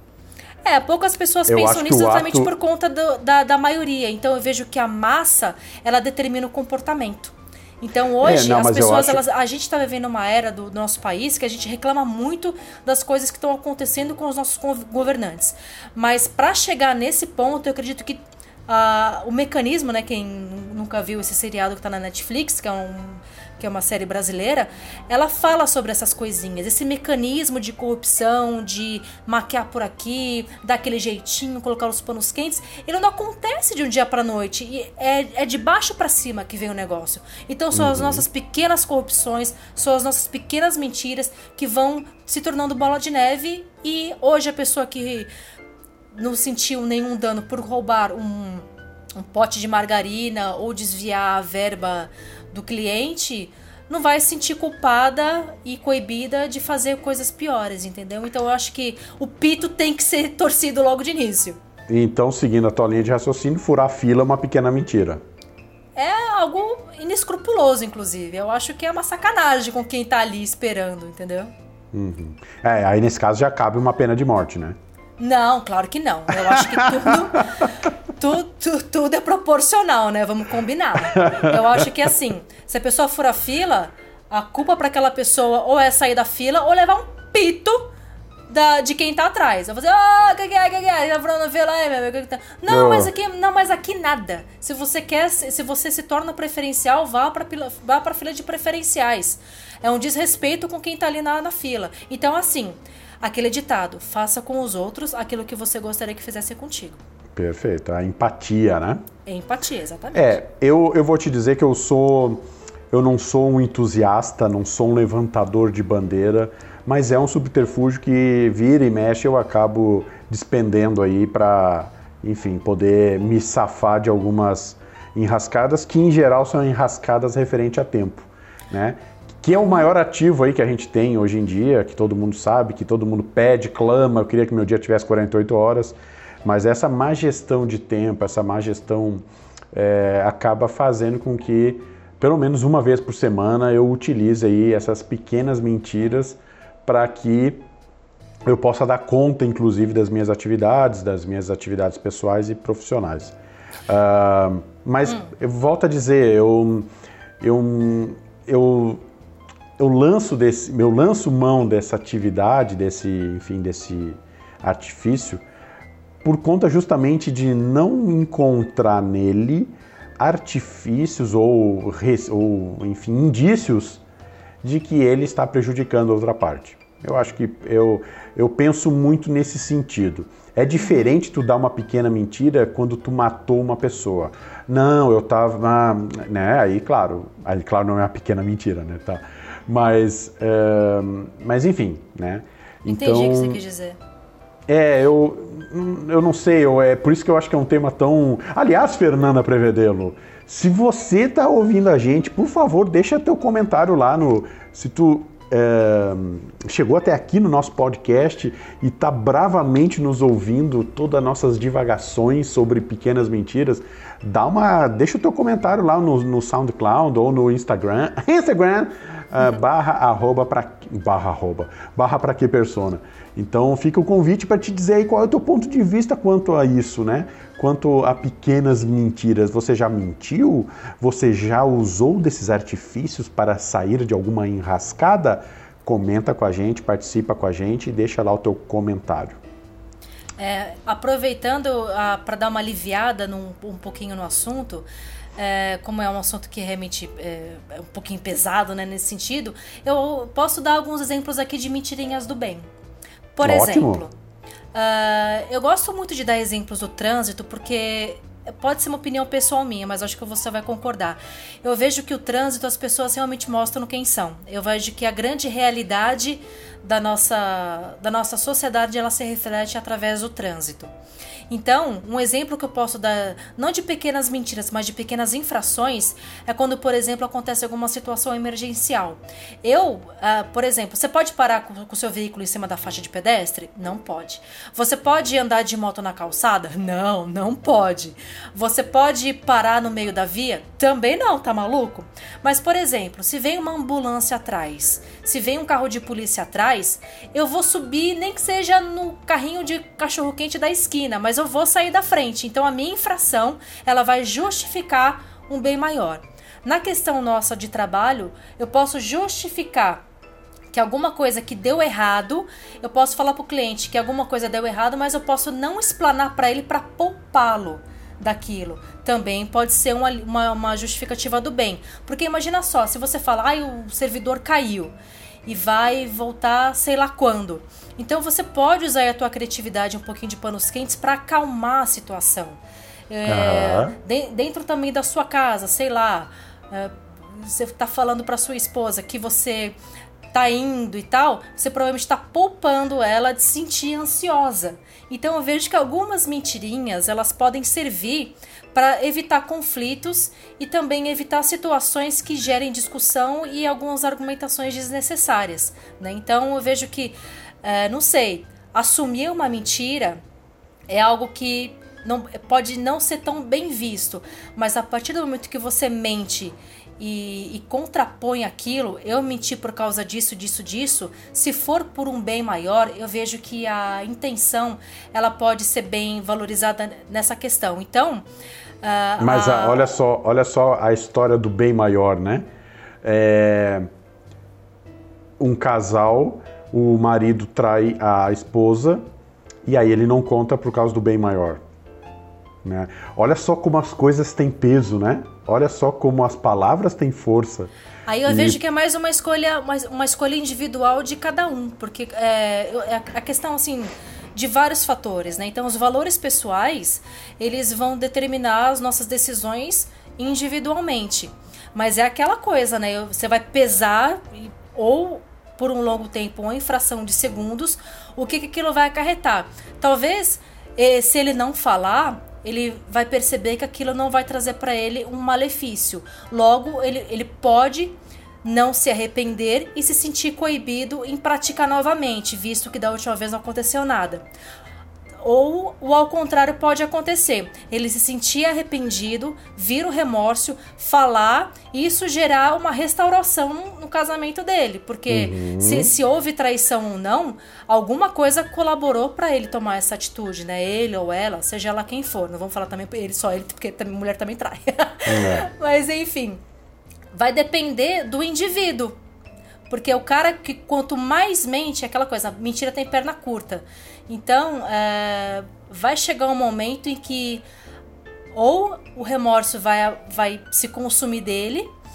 É, poucas pessoas eu pensam nisso exatamente ato... por conta do, da, da maioria. Então eu vejo que a massa, ela determina o comportamento. Então hoje é, não, as pessoas, acho... elas, a gente está vivendo uma era do, do, nosso país que a gente reclama muito das coisas que estão acontecendo com os nossos governantes. Mas para chegar nesse ponto, eu acredito que Uh, o mecanismo, né? Quem nunca viu esse seriado que está na Netflix, que é, um, que é uma série brasileira, ela fala sobre essas coisinhas. Esse mecanismo de corrupção, de maquiar por aqui, dar aquele jeitinho, colocar os panos quentes, ele não acontece de um dia para noite. E é, é de baixo para cima que vem o negócio. Então são uhum. as nossas pequenas corrupções, são as nossas pequenas mentiras que vão se tornando bola de neve. E hoje a pessoa que não sentiu nenhum dano por roubar um, um pote de margarina ou desviar a verba do cliente, não vai se sentir culpada e coibida de fazer coisas piores, entendeu? Então eu acho que o pito tem que ser torcido logo de início. Então, seguindo a tua linha de raciocínio, furar fila é uma pequena mentira. É algo inescrupuloso, inclusive. Eu acho que é uma sacanagem com quem tá ali esperando, entendeu? Uhum. É, aí nesse caso já cabe uma pena de morte, né? Não, claro que não. Eu acho que tudo, tudo, tudo, é proporcional, né? Vamos combinar. Eu acho que assim, se a pessoa for a fila, a culpa para aquela pessoa ou é sair da fila ou levar um pito da, de quem tá atrás. Vai fazer, ah, que que é, que que é? Tá falando fila aí, meu amigo. Tá... Não, mas aqui, não, mas aqui nada. Se você quer, se você se torna preferencial, vá para vá para fila de preferenciais. É um desrespeito com quem tá ali na, na fila. Então, assim, aquele ditado: faça com os outros aquilo que você gostaria que fizesse contigo. Perfeito, a empatia, né? É empatia, exatamente. É, eu, eu vou te dizer que eu sou. Eu não sou um entusiasta, não sou um levantador de bandeira, mas é um subterfúgio que vira e mexe eu acabo despendendo aí para, enfim, poder me safar de algumas enrascadas que em geral são enrascadas referente a tempo, né? Que é o maior ativo aí que a gente tem hoje em dia, que todo mundo sabe, que todo mundo pede, clama, eu queria que meu dia tivesse 48 horas, mas essa má gestão de tempo, essa má gestão é, acaba fazendo com que, pelo menos uma vez por semana, eu utilize aí essas pequenas mentiras para que eu possa dar conta, inclusive, das minhas atividades, das minhas atividades pessoais e profissionais. Uh, mas hum. eu volto a dizer, eu, eu, eu eu lanço desse, eu lanço mão dessa atividade, desse, enfim, desse artifício, por conta justamente de não encontrar nele artifícios ou, ou enfim, indícios de que ele está prejudicando a outra parte. Eu acho que eu, eu penso muito nesse sentido. É diferente tu dar uma pequena mentira quando tu matou uma pessoa. Não, eu tava, né? Aí, claro, aí claro não é uma pequena mentira, né? Tá. Mas, é, mas enfim, né? Entendi então, o que você quis dizer. É, eu, eu não sei, eu, é por isso que eu acho que é um tema tão. Aliás, Fernanda Prevedelo, se você tá ouvindo a gente, por favor, deixa teu comentário lá no. Se tu é, chegou até aqui no nosso podcast e está bravamente nos ouvindo todas as nossas divagações sobre pequenas mentiras, dá uma, deixa o teu comentário lá no, no SoundCloud ou no Instagram, Instagram uh, barra arroba para barra arroba barra para que persona. Então fica o convite para te dizer aí qual é o teu ponto de vista quanto a isso, né? Quanto a pequenas mentiras. Você já mentiu? Você já usou desses artifícios para sair de alguma enrascada? Comenta com a gente, participa com a gente e deixa lá o teu comentário. É, aproveitando ah, para dar uma aliviada num, um pouquinho no assunto, é, como é um assunto que realmente é, é, um pouquinho pesado né, nesse sentido, eu posso dar alguns exemplos aqui de mentirinhas do bem. Por Ótimo. exemplo, uh, eu gosto muito de dar exemplos do trânsito porque pode ser uma opinião pessoal minha, mas acho que você vai concordar. Eu vejo que o trânsito as pessoas realmente mostram quem são. Eu vejo que a grande realidade da nossa, da nossa sociedade ela se reflete através do trânsito. Então, um exemplo que eu posso dar, não de pequenas mentiras, mas de pequenas infrações, é quando, por exemplo, acontece alguma situação emergencial. Eu, uh, por exemplo, você pode parar com o seu veículo em cima da faixa de pedestre? Não pode. Você pode andar de moto na calçada? Não, não pode. Você pode parar no meio da via? Também não, tá maluco? Mas, por exemplo, se vem uma ambulância atrás, se vem um carro de polícia atrás, eu vou subir, nem que seja no carrinho de cachorro-quente da esquina, mas mas eu vou sair da frente. Então a minha infração, ela vai justificar um bem maior. Na questão nossa de trabalho, eu posso justificar que alguma coisa que deu errado, eu posso falar para o cliente que alguma coisa deu errado, mas eu posso não explanar para ele para poupá-lo daquilo. Também pode ser uma, uma, uma, justificativa do bem. Porque imagina só, se você fala, ai, o servidor caiu e vai voltar sei lá quando. Então você pode usar a tua criatividade um pouquinho de panos quentes para acalmar a situação. É, de, dentro também da sua casa, sei lá, é, você está falando para sua esposa que você tá indo e tal, você provavelmente está poupando ela de se sentir ansiosa. Então eu vejo que algumas mentirinhas elas podem servir para evitar conflitos e também evitar situações que gerem discussão e algumas argumentações desnecessárias. Né? Então eu vejo que, é, não sei, assumir uma mentira é algo que não, pode não ser tão bem visto, mas a partir do momento que você mente e, e, contrapõe aquilo, eu menti por causa disso, disso, disso. Se for por um bem maior, eu vejo que a intenção ela pode ser bem valorizada nessa questão. Então, uh, mas a... olha só, olha só a história do bem maior, né? É... Um casal, o marido trai a esposa e aí ele não conta por causa do bem maior. Né? Olha só como as coisas têm peso, né? Olha só como as palavras têm força. Aí eu e... vejo que é mais uma escolha, uma, uma escolha individual de cada um, porque é, é a questão assim de vários fatores, né? Então os valores pessoais eles vão determinar as nossas decisões individualmente. Mas é aquela coisa, né? Você vai pesar ou por um longo tempo, uma infração de segundos, o que, que aquilo vai acarretar. Talvez, eh, se ele não falar, ele vai perceber que aquilo não vai trazer para ele um malefício. Logo, ele, ele pode não se arrepender e se sentir coibido em praticar novamente, visto que da última vez não aconteceu nada. Ou o ao contrário pode acontecer. Ele se sentir arrependido, vir o remorso, falar e isso gerar uma restauração no, casamento dele. Porque uhum. se, se houve traição ou não, alguma coisa colaborou para ele tomar essa atitude, né? Ele ou ela, seja lá quem for. Não vamos falar também ele só ele, porque a mulher também trai. É. Mas enfim, vai depender do indivíduo. Porque o cara que quanto mais mente, é aquela coisa, mentira tem perna curta. Então, é, vai chegar um momento em que ou o remorso vai, vai se consumir dele,